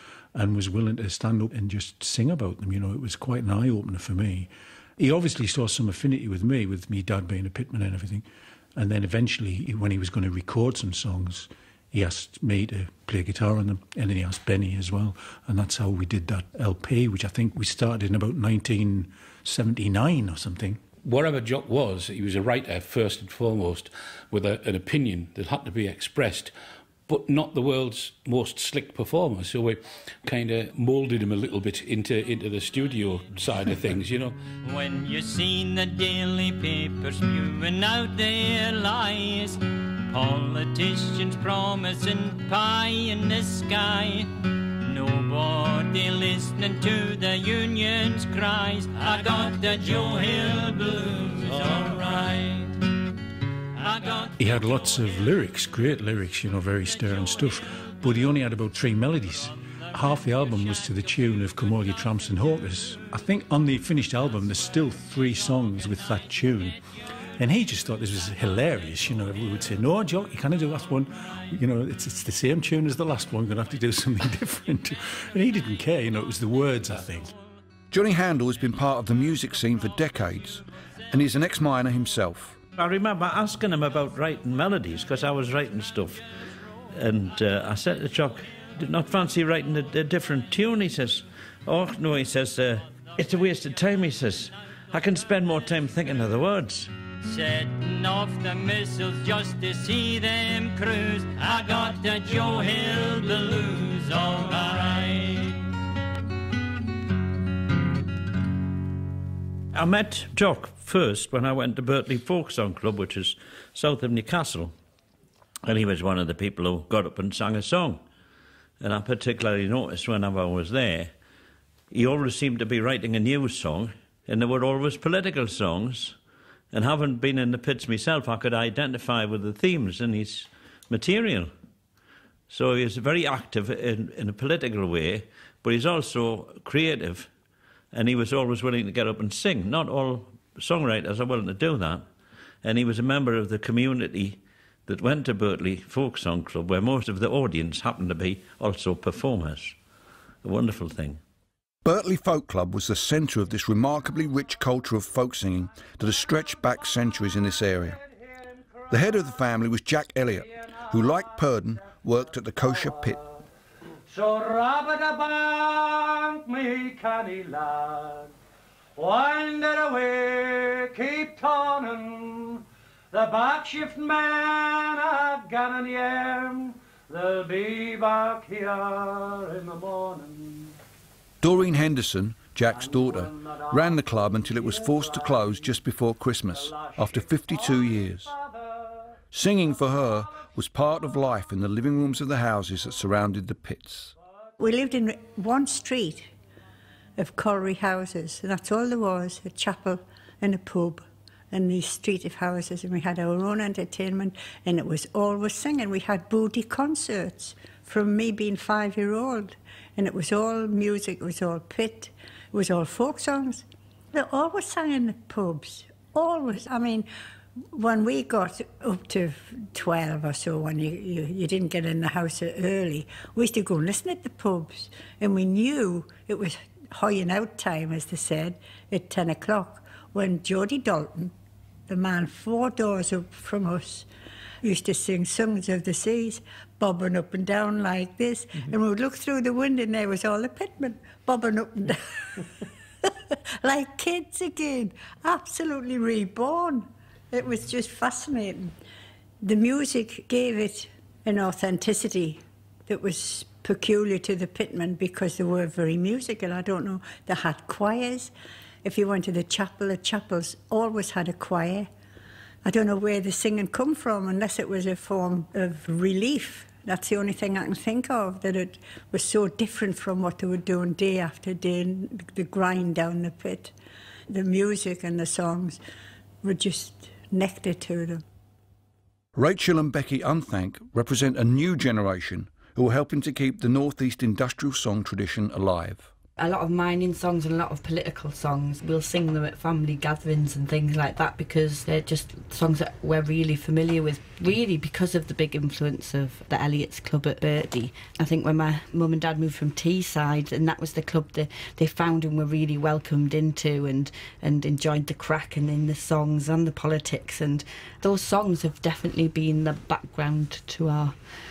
and was willing to stand up and just sing about them. You know, it was quite an eye opener for me. He obviously saw some affinity with me, with me dad being a pitman and everything. And then eventually, when he was going to record some songs, he asked me to play guitar on them, and then he asked Benny as well. And that's how we did that LP, which I think we started in about 1979 or something. Wherever Jock was, he was a writer first and foremost, with a, an opinion that had to be expressed but not the world's most slick performer. So we kind of moulded him a little bit into into the studio side of things, you know. When you've seen the daily papers spewing out their lies, politicians promising pie in the sky. Nobody listening to the union's cries. I got the Joe Hill blues, alright. He had lots of lyrics, great lyrics, you know, very stirring stuff, but he only had about three melodies. Half the album was to the tune of You Tramps and Hawkers. I think on the finished album there's still three songs with that tune. And he just thought this was hilarious, you know. We would say, No, Joe, you can't do that one. You know, it's, it's the same tune as the last one, you're going to have to do something different. And he didn't care, you know, it was the words, I think. Johnny Handle has been part of the music scene for decades, and he's an ex miner himself. I remember asking him about writing melodies because I was writing stuff. And uh, I said to Chuck, did not fancy writing a, a, different tune, he says. Oh, no, he says, uh, it's a waste of time, he says. I can spend more time thinking of the words. Setting off the missiles just to see them cruise. I got the Joe Hill blues, alright. I met Jock first when I went to Birtley Folk Song Club, which is south of Newcastle. And he was one of the people who got up and sang a song. And I particularly noticed whenever I was there, he always seemed to be writing a new song, and there were always political songs. And having been in the pits myself, I could identify with the themes in his material. So he was very active in, in a political way, but he's also creative and he was always willing to get up and sing. Not all songwriters are willing to do that. And he was a member of the community that went to Birtley Folk Song Club, where most of the audience happened to be also performers. A wonderful thing. Birtley Folk Club was the centre of this remarkably rich culture of folk singing that has stretched back centuries in this area. The head of the family was Jack Elliott, who, like Purdon, worked at the Cotia pit. So rob a bank, me canny lad. Wind it away, keep turning. The backshift men have gone in the air. They'll be back here in the morning. Doreen Henderson, Jack's daughter, ran the club until it was forced to close just before Christmas, after 52 years. Singing for her was part of life in the living rooms of the houses that surrounded the pits. We lived in one street of colliery houses, and that's all there was a chapel and a pub and the street of houses, and we had our own entertainment, and it was always singing. We had booty concerts from me being five year old, and it was all music, it was all pit, it was all folk songs. They always sang in the pubs, always. I mean, when we got up to 12 or so, when you, you, you didn't get in the house early, we used to go and listen at the pubs. And we knew it was hoying out time, as they said, at 10 o'clock, when Jody Dalton, the man four doors up from us, used to sing songs of the seas, bobbing up and down like this. Mm-hmm. And we would look through the window and there was all the pitmen bobbing up and down. like kids again, absolutely reborn. It was just fascinating. The music gave it an authenticity that was peculiar to the pitmen because they were very musical. I don't know, they had choirs. If you went to the chapel, the chapels always had a choir. I don't know where the singing come from unless it was a form of relief. That's the only thing I can think of, that it was so different from what they were doing day after day, the grind down the pit. The music and the songs were just nectar to them. Rachel and Becky Unthank represent a new generation who are helping to keep the Northeast industrial song tradition alive a lot of mining songs and a lot of political songs. We'll sing them at family gatherings and things like that because they're just songs that we're really familiar with, really because of the big influence of the Elliots Club at Birtley. I think when my mum and dad moved from Teesside, and that was the club that they found and were really welcomed into and, and enjoyed the crack and in the songs and the politics. And those songs have definitely been the background to our